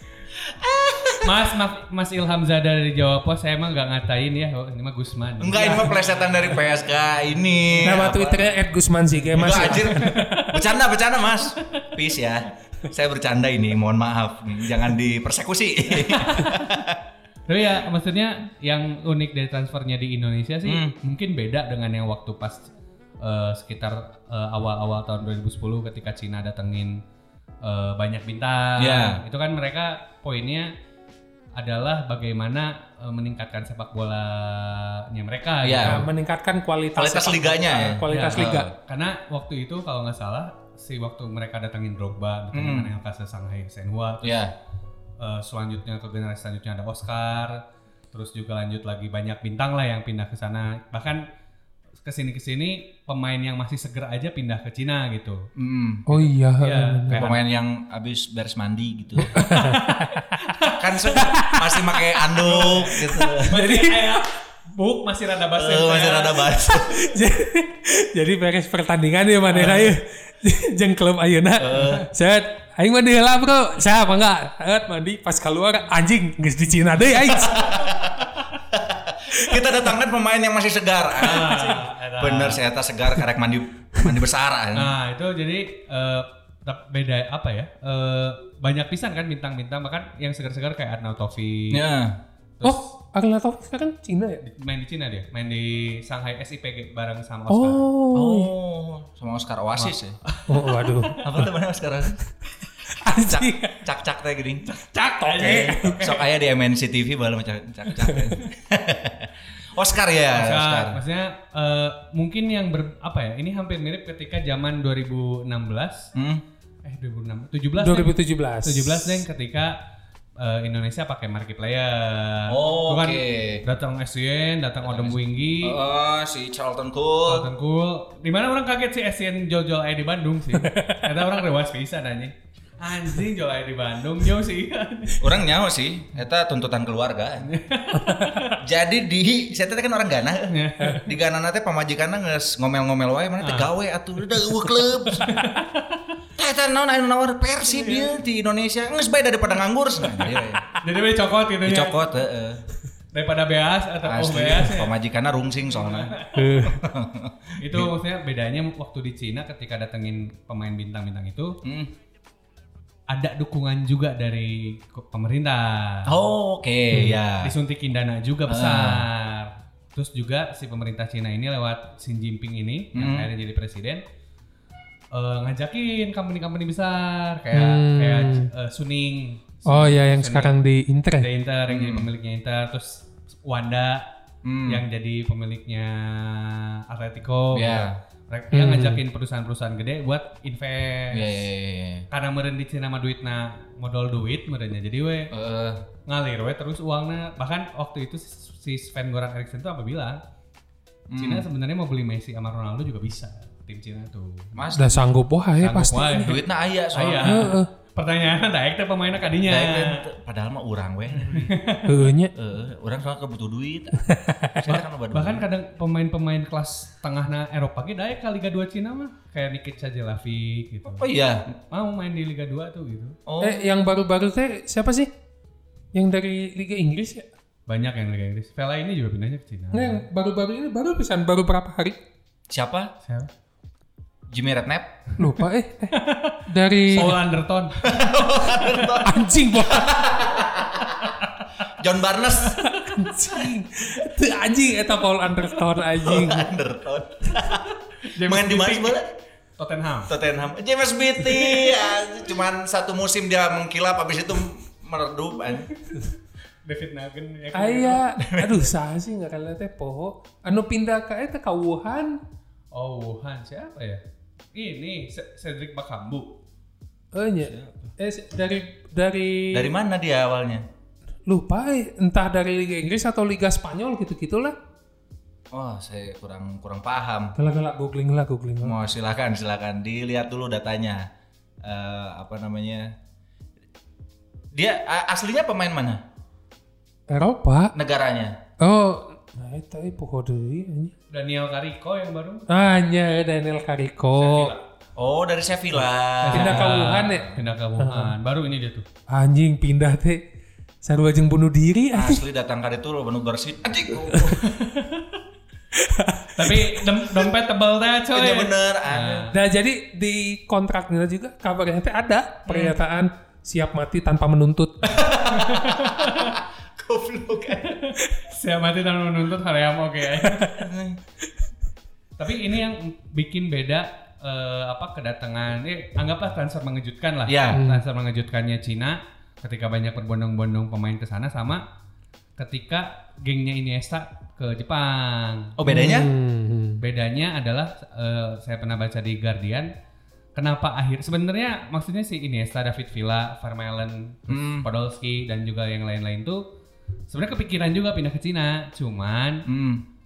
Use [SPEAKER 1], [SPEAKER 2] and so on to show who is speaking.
[SPEAKER 1] Mas, Mas Mas Ilham Zada dari Jawa Pos saya emang nggak ngatain ya, oh, ini mah Gusman.
[SPEAKER 2] Enggak ini mah plesetan dari PSK ini.
[SPEAKER 3] Iya. nama
[SPEAKER 2] Apa?
[SPEAKER 3] Nah, Twitternya @gusman sih,
[SPEAKER 2] Enggak,
[SPEAKER 3] Mas. ya?
[SPEAKER 2] anjir. Bercanda, bercanda, Mas. Peace ya. Saya bercanda ini, mohon maaf. Jangan dipersekusi.
[SPEAKER 1] Tapi ya maksudnya yang unik dari transfernya di Indonesia sih
[SPEAKER 2] Hmm.
[SPEAKER 1] mungkin beda dengan yang waktu pas eh, sekitar eh, awal-awal tahun 2010 ketika Cina datengin eh, banyak bintang.
[SPEAKER 2] Iya.
[SPEAKER 1] Itu kan mereka poinnya adalah bagaimana eh, meningkatkan sepak bolanya mereka.
[SPEAKER 2] Iya.
[SPEAKER 3] Nah,
[SPEAKER 1] gitu.
[SPEAKER 3] meningkatkan kualitas
[SPEAKER 2] Kualitas
[SPEAKER 3] sepak-
[SPEAKER 2] liganya ya.
[SPEAKER 3] Kualitas
[SPEAKER 2] Ya,
[SPEAKER 3] liga.
[SPEAKER 1] eh, Karena waktu itu kalau nggak salah si waktu mereka datengin
[SPEAKER 2] Hmm.
[SPEAKER 1] Drogba, datengin Anelka ke Shanghai Shenhua, terus
[SPEAKER 2] Ya.
[SPEAKER 1] Eh, selanjutnya ke generasi selanjutnya ada Oscar terus juga lanjut lagi banyak bintang lah yang pindah ke sana bahkan kesini kesini pemain yang masih seger aja pindah ke Cina gitu
[SPEAKER 2] Hmm.
[SPEAKER 3] Oh iya.
[SPEAKER 1] Iya,
[SPEAKER 2] Kayak
[SPEAKER 1] kayak
[SPEAKER 2] pemain yang abis beres mandi gitu. kan suka masih pakai anduk gitu.
[SPEAKER 1] jadi kayak buk masih rada basi
[SPEAKER 2] Eh, masih rada basah.
[SPEAKER 3] jadi, jadi beres pertandingan ya mana uh.
[SPEAKER 2] Iya.
[SPEAKER 3] jeng klub ayeuna. Set aing mandi heula bro. Saya apa enggak? Set mandi pas keluar anjing geus di Cina deui aing.
[SPEAKER 2] Kita datangkan pemain yang Ah, masih segar. Bener saya tak segar karek mandi mandi besar. ah. Ya. anjing.
[SPEAKER 1] nah itu jadi eh, tep- beda apa ya Eh, banyak pisan kan bintang-bintang bahkan yang segar-segar kayak Arnaud Toffee
[SPEAKER 2] Ya.
[SPEAKER 3] Oh, Arna Taufik sekarang Cina ya?
[SPEAKER 1] main di Cina dia main di Shanghai SIPG bareng sama Oscar
[SPEAKER 3] Oh.
[SPEAKER 2] Oh, sama Oscar Oasis ya.
[SPEAKER 3] Oh, waduh.
[SPEAKER 2] Apa tuh namanya Oscar Oasis? Cak
[SPEAKER 3] Anjing.
[SPEAKER 2] cak cak teh gering.
[SPEAKER 1] cak
[SPEAKER 2] Sok aya di MNC TV bae macam cak cak. Oscar ya,
[SPEAKER 1] Maksudnya-
[SPEAKER 2] Oscar.
[SPEAKER 1] Maksudnya eh, mungkin yang ber, apa ya? Ini hampir mirip ketika zaman 2016
[SPEAKER 2] Hmm.
[SPEAKER 1] eh 2016 17
[SPEAKER 3] 2017.
[SPEAKER 1] deh. 17 deh ketika eh, Indonesia pakai marketplayer.
[SPEAKER 2] Oh,
[SPEAKER 1] Bukan
[SPEAKER 2] oke.
[SPEAKER 1] datang SCN, datang Odom Wingi,
[SPEAKER 2] Oh, si Charlton Cole.
[SPEAKER 1] Alton Cool. Dimana orang kaget sih SCN jual-jual air di Bandung sih. Kata orang rewas pisan anjing. Anjing jual air di Bandung jauh sih.
[SPEAKER 2] Orang nyawa sih, eta tuntutan keluarga. Jadi di saya teh kan orang Ghana. Di Ghana nate pamajikanna geus ngomel-ngomel wae mana
[SPEAKER 1] Ah.
[SPEAKER 2] teh gawe atuh udah eueuh klub. Teh teh naon anu nawar Persib ieu
[SPEAKER 1] Iya.
[SPEAKER 2] di Indonesia geus bae daripada nganggur. Nah, jadi we.
[SPEAKER 1] Jadi we cokot gitu ya.
[SPEAKER 2] Dicokot heeh.
[SPEAKER 1] Daripada beas atau oh Iya.
[SPEAKER 2] Asli
[SPEAKER 1] beas ya.
[SPEAKER 2] pamajikanna rungsing soalnya.
[SPEAKER 3] Eh,
[SPEAKER 1] itu maksudnya bedanya waktu di Cina ketika datengin pemain bintang-bintang itu
[SPEAKER 2] Hmm.
[SPEAKER 1] ada dukungan juga dari ko- pemerintah
[SPEAKER 2] Oh, oke ya.
[SPEAKER 1] disuntikin dana juga besar terus juga si pemerintah Cina ini lewat Xi Jinping ini yang
[SPEAKER 2] Hmm.
[SPEAKER 1] akhirnya jadi presiden eh, ngajakin company-company besar kayak
[SPEAKER 3] Hmm.
[SPEAKER 1] kayak eh, Suning
[SPEAKER 2] iya.
[SPEAKER 3] oh ya yang sekarang di Inter. ya?
[SPEAKER 1] The Inter yang jadi pemiliknya Inter terus Wanda
[SPEAKER 2] Hmm.
[SPEAKER 1] yang jadi pemiliknya Atletico
[SPEAKER 2] Iya.
[SPEAKER 1] mereka yang ngajakin perusahaan-perusahaan gede buat invest
[SPEAKER 2] Ya, ya, ya, ya.
[SPEAKER 1] karena meren di Cina mah duitna modal duit merennya jadi we
[SPEAKER 2] Heeh.
[SPEAKER 1] ngalir we terus uangnya bahkan waktu itu si Sven Goran Eriksson tuh apa bilang
[SPEAKER 2] Hmm.
[SPEAKER 1] Cina sebenarnya mau beli Messi sama Ronaldo juga bisa tim Cina tuh
[SPEAKER 2] Mas,
[SPEAKER 3] Sudah sanggup wah ya pasti.
[SPEAKER 1] Wah,
[SPEAKER 2] duitna aya
[SPEAKER 1] saya
[SPEAKER 2] soalnya.
[SPEAKER 1] pertanyaan daek teh pemainnya kadinya
[SPEAKER 2] Daek teh teu- Padahal mah urang we.
[SPEAKER 3] Heeh nya.
[SPEAKER 2] Eh, orang soalnya kebutuh duit. Saya kan loba duit.
[SPEAKER 1] bahkan kadang pemain-pemain kelas tengahna Eropa ge daek ke Liga 2 Cina mah kayak Nikita Jelavi gitu
[SPEAKER 2] Oh iya.
[SPEAKER 1] mau main di Liga 2 tuh gitu
[SPEAKER 2] Oh.
[SPEAKER 3] Eh yang baru-baru teh siapa sih? Yang dari Liga Inggris ya?
[SPEAKER 1] banyak yang Liga Inggris Vela ini juga pindahnya ke Cina
[SPEAKER 3] Nah, yang baru-baru ini baru pisan baru berapa hari?
[SPEAKER 2] Siapa?
[SPEAKER 1] Siapa?
[SPEAKER 2] Jimmy Redknapp?
[SPEAKER 3] Lupa eh. eh. Dari
[SPEAKER 1] Paul Anderton
[SPEAKER 3] anjing bukan
[SPEAKER 2] John Barnes.
[SPEAKER 3] anjing. Teu anjing eta Paul Anderton anjing.
[SPEAKER 2] Underton. Main di mana
[SPEAKER 1] Beattie.
[SPEAKER 2] sebenarnya?
[SPEAKER 1] Tottenham
[SPEAKER 2] Tottenham. James Beattie. Ah, Cuman satu musim dia mengkilap habis itu meredup.
[SPEAKER 1] David Nagen ya kan?
[SPEAKER 3] Aya, aduh saha sih ngaranna teh poho. Anu pindah ka eta ka Wuhan.
[SPEAKER 1] Oh Wuhan siapa ya? Ini Ce- Cedric Bakambu.
[SPEAKER 3] Eh nya. Eh si- dari dari
[SPEAKER 2] Dari mana dia awalnya?
[SPEAKER 3] lupa eh, entah dari Liga Inggris atau Liga Spanyol gitu-gitulah.
[SPEAKER 2] Oh, saya kurang kurang paham.
[SPEAKER 3] Galak galak googling lah googling lah.
[SPEAKER 2] Mau silakan silakan dilihat dulu datanya. Eh, apa namanya? Dia a- aslinya pemain mana?
[SPEAKER 3] Eropa.
[SPEAKER 2] Negaranya?
[SPEAKER 3] Oh, nah eta eh, poho deui anjing.
[SPEAKER 1] Daniel Carico yang baru.
[SPEAKER 3] Hanya Daniel Kariko.
[SPEAKER 2] Oh, dari Sevilla.
[SPEAKER 3] Pindah ke Wuhan ya?
[SPEAKER 1] Ah, Pindah ke Wuhan. Baru ini dia tuh.
[SPEAKER 3] Anjing pindah teh. Sarua jeung bunuh diri ah. anjing.
[SPEAKER 2] asli datang kali itu lo bener bersih anjing
[SPEAKER 1] Tapi dem- dompet tebal dah coy.
[SPEAKER 2] Iya bener aneh.
[SPEAKER 3] Nah, jadi di kontraknya juga kabarnya teh ada pernyataan siap mati tanpa menuntut.
[SPEAKER 2] goblok anjing.
[SPEAKER 1] Saya mati dan menuntut Haream oke. ya. Tapi ini yang bikin beda eh, apa kedatangan eh, anggaplah transfer mengejutkan lah.
[SPEAKER 2] Iya.
[SPEAKER 1] Transfer mengejutkannya Cina ketika banyak berbondong-bondong pemain ke sana sama ketika gengnya Iniesta ke Jepang.
[SPEAKER 2] oh bedanya
[SPEAKER 3] Hmm.
[SPEAKER 1] Bedanya adalah eh, saya pernah baca di Guardian kenapa akhir sebenarnya maksudnya si Iniesta, David Villa, Vermaelen, terus
[SPEAKER 2] Hmm.
[SPEAKER 1] Podolski dan juga yang lain-lain tuh sebenarnya kepikiran juga pindah ke Cina, cuman
[SPEAKER 2] hmm.